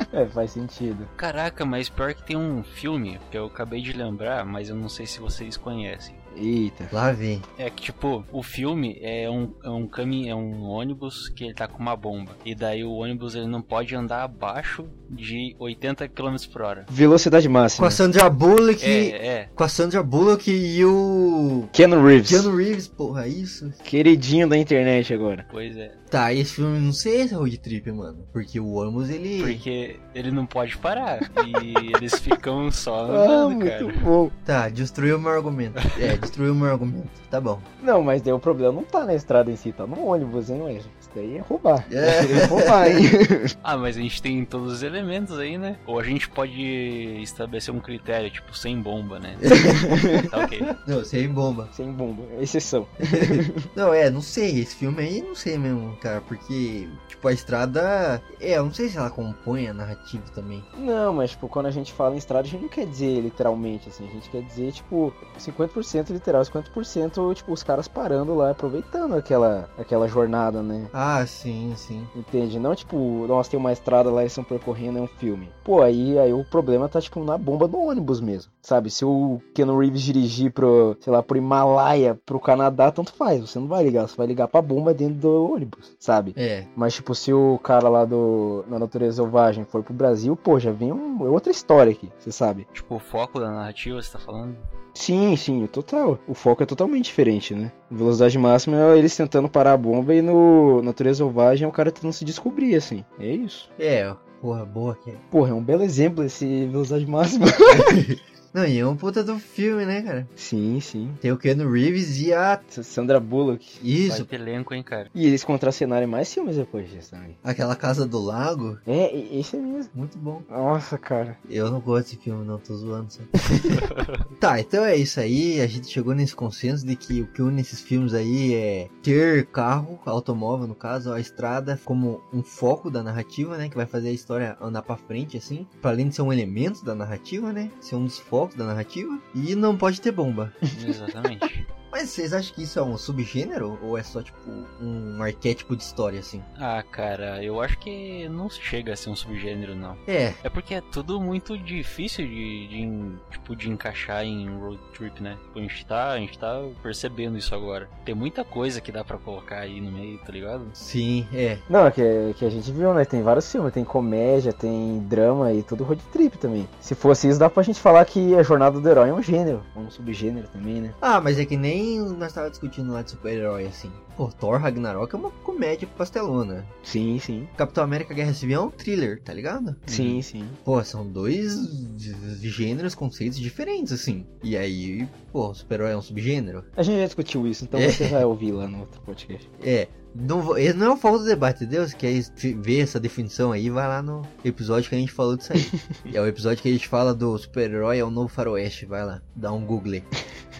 é, faz sentido. Caraca, mas pior que tem um filme que eu acabei de lembrar, mas eu não sei se vocês conhecem. Eita. Lá vem. É que, tipo, o filme é um, é um caminho, é um ônibus que ele tá com uma bomba. E daí o ônibus ele não pode andar abaixo de 80 km por hora. Velocidade máxima. Com a Sandra Bullock. É, é. Com a Sandra Bullock e o. Keanu Reeves. Keanu Reeves, porra, é isso. Queridinho da internet agora. Pois é. Tá, esse filme não sei se é road trip, mano. Porque o ônibus ele. Porque ele não pode parar. e eles ficam só andando, ah, cara. Muito bom. Tá, destruiu meu argumento. É, destruiu meu argumento. Tá bom. Não, mas daí o problema não tá na estrada em si, tá no ônibus, hein, Wesley? Isso daí é roubar. É, é roubar, hein? ah, mas a gente tem todos os elementos aí, né? Ou a gente pode estabelecer um critério, tipo, sem bomba, né? tá ok. Não, sem bomba. Sem bomba, exceção. não, é, não sei. Esse filme aí, não sei mesmo, cara. Porque, tipo, a estrada. É, eu não sei se ela compõe a narrativa também. Não, mas, tipo, quando a gente fala em estrada, a gente não quer dizer literalmente, assim. A gente quer dizer, tipo, 50% literal, 50%, tipo, os caras parando lá, aproveitando aquela, aquela jornada, né? Ah, sim, sim. Entende? Não tipo, nós tem uma estrada lá e estão percorrendo é um filme. Pô, aí, aí o problema tá tipo na bomba do ônibus mesmo. Sabe? Se o Keanu Reeves dirigir pro, sei lá, pro Himalaia, pro Canadá, tanto faz. Você não vai ligar, você vai ligar pra bomba dentro do ônibus, sabe? É. Mas tipo, se o cara lá do na natureza selvagem for pro Brasil, pô, já vem um, outra história aqui, você sabe? Tipo, o foco da narrativa, você tá falando? Sim, sim, o total. O foco é totalmente diferente, né? Velocidade máxima é eles tentando parar a bomba e no Natureza Selvagem é o cara tentando se descobrir, assim. É isso. É, porra, boa, cara. Porra, é um belo exemplo esse Velocidade Máxima. Não, e é um puta do filme, né, cara? Sim, sim. Tem o Keanu Reeves e a... Sandra Bullock. Isso. Vai elenco, hein, cara? E eles contracenarem mais filmes depois disso também. Aquela Casa do Lago? É, esse é mesmo. Muito bom. Nossa, cara. Eu não gosto desse filme, não. Tô zoando só. tá, então é isso aí. A gente chegou nesse consenso de que o que une esses filmes aí é ter carro, automóvel, no caso, a estrada como um foco da narrativa, né? Que vai fazer a história andar pra frente, assim. Pra além de ser um elemento da narrativa, né? Ser um dos focos da narrativa e não pode ter bomba. Exatamente. Mas vocês acham que isso é um subgênero ou é só tipo um arquétipo de história assim? Ah, cara, eu acho que não chega a ser um subgênero não. É. É porque é tudo muito difícil de, de tipo de encaixar em road trip, né? Tipo, a gente tá, a gente tá percebendo isso agora. Tem muita coisa que dá para colocar aí no meio, tá ligado? Sim, é. Não, é que, que a gente viu, né? Tem vários filmes, tem comédia, tem drama e tudo road trip também. Se fosse isso, dá pra gente falar que a jornada do herói é um gênero, um subgênero também, né? Ah, mas é que nem nós tava discutindo lá de super-herói, assim. Pô, Thor Ragnarok é uma comédia pastelona. Sim, sim. Capitão América Guerra Civil é um thriller, tá ligado? Sim, uhum. sim. Pô, são dois gêneros, conceitos diferentes, assim. E aí, pô, super-herói é um subgênero. A gente já discutiu isso, então é. você vai ouvir lá no outro podcast. É, não, vou, não é um falso debate, entendeu? Se quer é ver essa definição aí, vai lá no episódio que a gente falou disso aí. é o episódio que a gente fala do super-herói é o novo faroeste, vai lá, dá um google.